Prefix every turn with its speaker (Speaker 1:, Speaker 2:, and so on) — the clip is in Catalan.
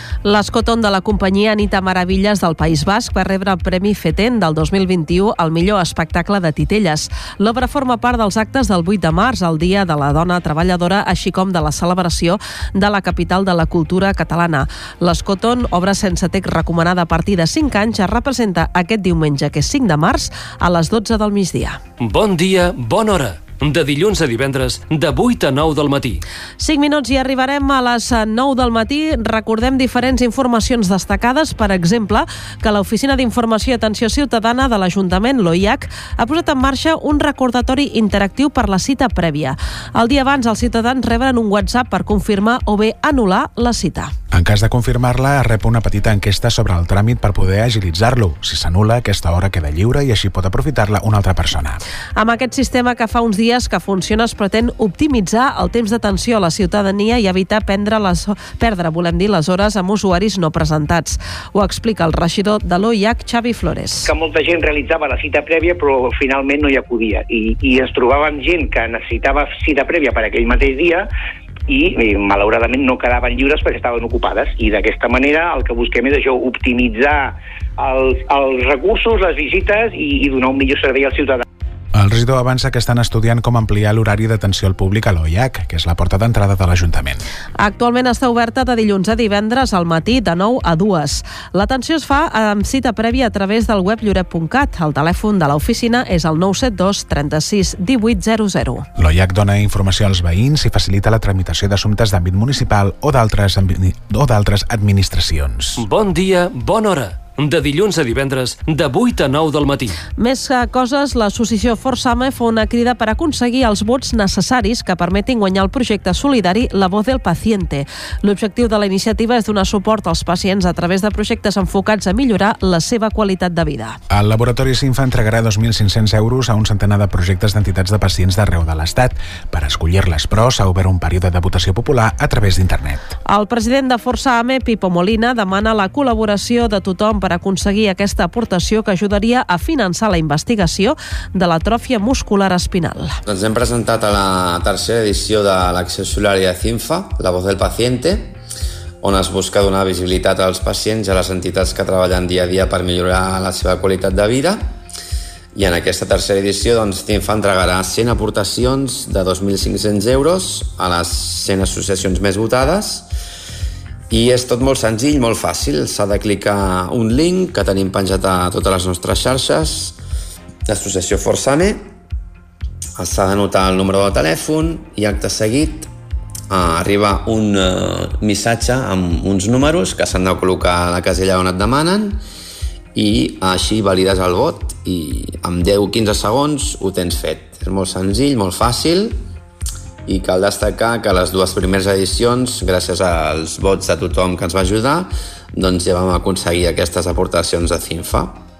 Speaker 1: L'escoton de la companyia Anita Maravilles del País Basc va rebre el Premi FETEN del 2021 al millor espectacle de titelles. L'obra forma part dels actes del 8 de març, el Dia de la Dona Treballadora, així com de la celebració de la capital de la cultura catalana. L'escoton, obra sense text recomanada a partir de 5 anys, es representa aquest diumenge, que és 5 de març, a les 12 del migdia.
Speaker 2: Bon dia, bona hora. De dilluns a divendres, de 8 a 9 del matí.
Speaker 1: 5 minuts i arribarem a les 9 del matí. Recordem diferents informacions destacades, per exemple, que l'Oficina d'Informació i Atenció Ciutadana de l'Ajuntament, l'OIAC, ha posat en marxa un recordatori interactiu per la cita prèvia. El dia abans, els ciutadans reben un WhatsApp per confirmar o bé anul·lar la cita.
Speaker 3: En cas de confirmar-la, es rep una petita enquesta sobre el tràmit per poder agilitzar-lo. Si s'anula, aquesta hora queda lliure i així pot aprofitar-la una altra persona.
Speaker 1: Amb aquest sistema que fa uns dies que funciona es pretén optimitzar el temps d'atenció a la ciutadania i evitar prendre les, perdre, volem dir, les hores amb usuaris no presentats. Ho explica el regidor de l'OIAC, Xavi Flores.
Speaker 4: Que molta gent realitzava la cita prèvia però finalment no hi acudia i, i ens trobàvem gent que necessitava cita prèvia per aquell mateix dia i, i malauradament no quedaven lliures perquè estaven ocupades i d'aquesta manera el que busquem és això, optimitzar els, els recursos, les visites i, i donar un millor servei al ciutadà.
Speaker 3: El regidor avança que estan estudiant com ampliar l'horari d'atenció al públic a l'OIAC, que és la porta d'entrada de l'Ajuntament.
Speaker 1: Actualment està oberta de dilluns a divendres al matí de 9 a 2. L'atenció es fa amb cita prèvia a través del web lloret.cat. El telèfon de l'oficina és el 972 36 1800.
Speaker 3: L'OIAC dona informació als veïns i facilita la tramitació d'assumptes d'àmbit municipal o d'altres o d'altres administracions.
Speaker 2: Bon dia, bona hora. De dilluns a divendres, de 8 a 9 del matí.
Speaker 1: Més que coses, l'associació Forsame fa una crida per aconseguir els vots necessaris que permetin guanyar el projecte solidari La Voz del Paciente. L'objectiu de la iniciativa és donar suport als pacients a través de projectes enfocats a millorar la seva qualitat de vida.
Speaker 3: El Laboratori Sinfa entregarà 2.500 euros a un centenar de projectes d'entitats de pacients d'arreu de l'Estat. Per escollir-les, però, s'ha obert un període de votació popular a través d'internet.
Speaker 1: El president de Forsame, Pipo Molina, demana la col·laboració de tothom per aconseguir aquesta aportació que ajudaria a finançar la investigació de l'atròfia muscular espinal.
Speaker 5: Ens hem presentat a la tercera edició de l'Acció Solidària de CINFA, La Voz del Paciente, on es busca donar visibilitat als pacients i a les entitats que treballen dia a dia per millorar la seva qualitat de vida. I en aquesta tercera edició, doncs, CINFA entregarà 100 aportacions de 2.500 euros a les 100 associacions més votades i és tot molt senzill, molt fàcil. S'ha de clicar un link que tenim penjat a totes les nostres xarxes d'associació Forsame. S'ha d'anotar el número de telèfon i acte seguit eh, arriba un eh, missatge amb uns números que s'han de col·locar a la casella on et demanen i així valides el vot i en 10-15 segons ho tens fet. És molt senzill, molt fàcil i cal destacar que les dues primeres edicions, gràcies als vots de tothom que ens va ajudar, doncs ja vam aconseguir aquestes aportacions de CINFA.